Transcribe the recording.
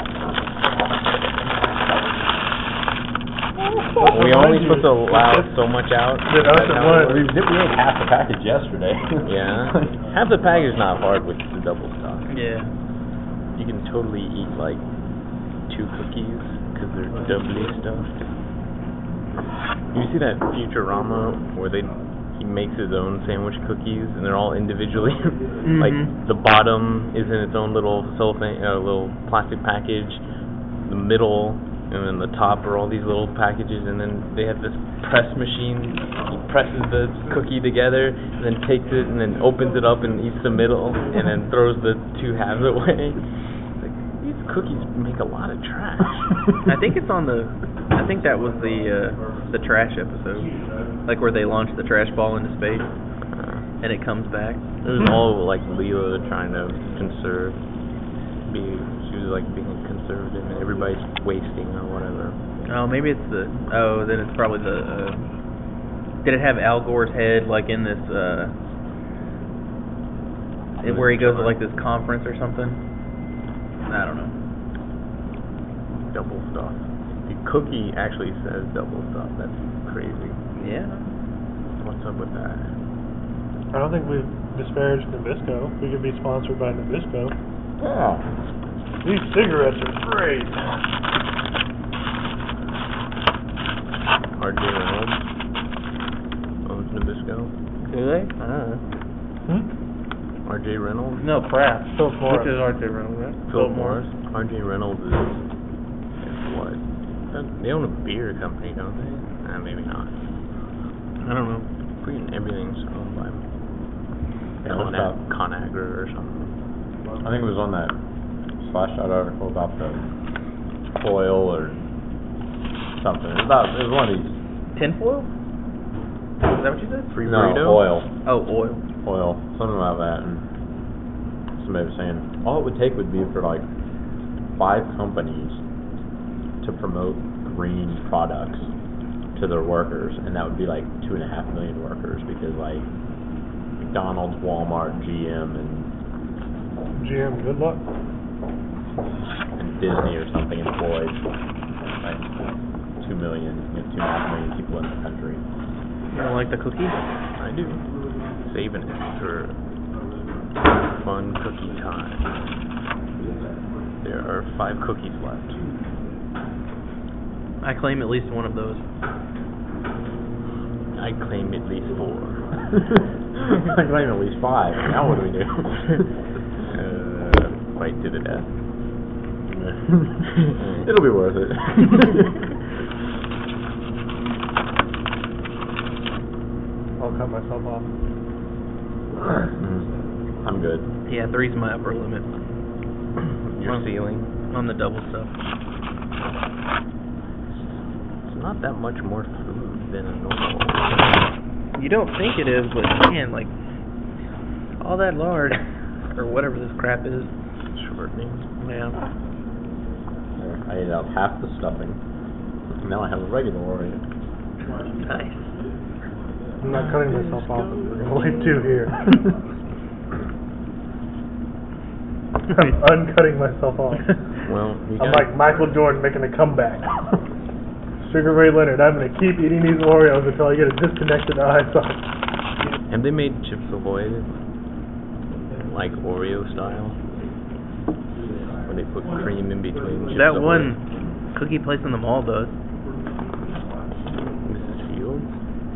Are we only Remind you- supposed to allow so much out? Yeah, that's Is that how the it one. we, works? did- we ate half the package yesterday. Yeah. Half the pack is not hard with the double stock. Yeah. You can totally eat like two cookies because they're doubly stuffed. You see that Futurama where they he makes his own sandwich cookies and they're all individually like Mhm. the bottom is in its own little cellophane, uh, little plastic package, the middle and then the top are all these little packages and then they have this press machine he presses the cookie together and then takes it and then opens it up and eats the middle and then throws the two halves away. It's like, these cookies make a lot of trash. I think it's on the. I think that was the uh, the trash episode, like where they launch the trash ball into space and it comes back. It was all like Leela trying to conserve. Be she was like being conservative and everybody's wasting or whatever. Oh, maybe it's the. Oh, then it's probably the. Uh, did it have Al Gore's head like in this? uh it- Where he goes to like this conference or something? I don't know. double stuff. The cookie actually says double stuff. That's crazy. Yeah. What's up with that? I don't think we've disparaged Nabisco. We could be sponsored by Nabisco. Yeah. These cigarettes are great. RJ Reynolds owns Nabisco. Do they? I don't know. Hmm? RJ Reynolds. No, Pratt. Philip Morris. Which is RJ Reynolds, right? Philip Morris. RJ Reynolds is, is what? Don't- They own a beer company, don't they? Nah, maybe not. I don't know. Pretty everything's owned by Yeah, what's Conag- up? Conagra or something. I think it was on that Slashdot article about the foil or something. It was about it was one of these. Tinfoil? Is that what you said? Free no, burrito. oil, Oh, oil. oil, something like that. And somebody was saying all it would take would be for like five companies to promote green products to their workers, and that would be like two and a half million workers because like McDonald's, Walmart, GM, and GM, good luck. and Disney or something employed like two million, you know, two and a half million people in the country. You don't like the cookie? I do. Saving it for fun cookie time. There are five cookies left. I claim at least one of those. I claim at least four. I claim at least five. Now what do we do? Uh, fight to the death. It'll be worth it. I'll cut myself off. I'm good. Yeah, three's my upper limit Your Well- ceiling. on the double stuff. It's not that much more food than a normal. You don't think it is, but man, like all that lard or whatever this crap is. Shortening. Yeah. I ate up half the stuffing. Now I have a regular Oreo. Nice. I'm not cutting myself off. We're gonna leave two here. I'm uncutting myself off. Well, you I'm got- like Michael Jordan making a comeback. Sugar Ray Leonard, I'm gonna keep eating these Oreos until I get a disconnected eye socket. Have they made Chips Ahoy like Oreo style? Where they put cream in between Chips that Ahoy? one cookie place in the mall does. Mrs. Fields?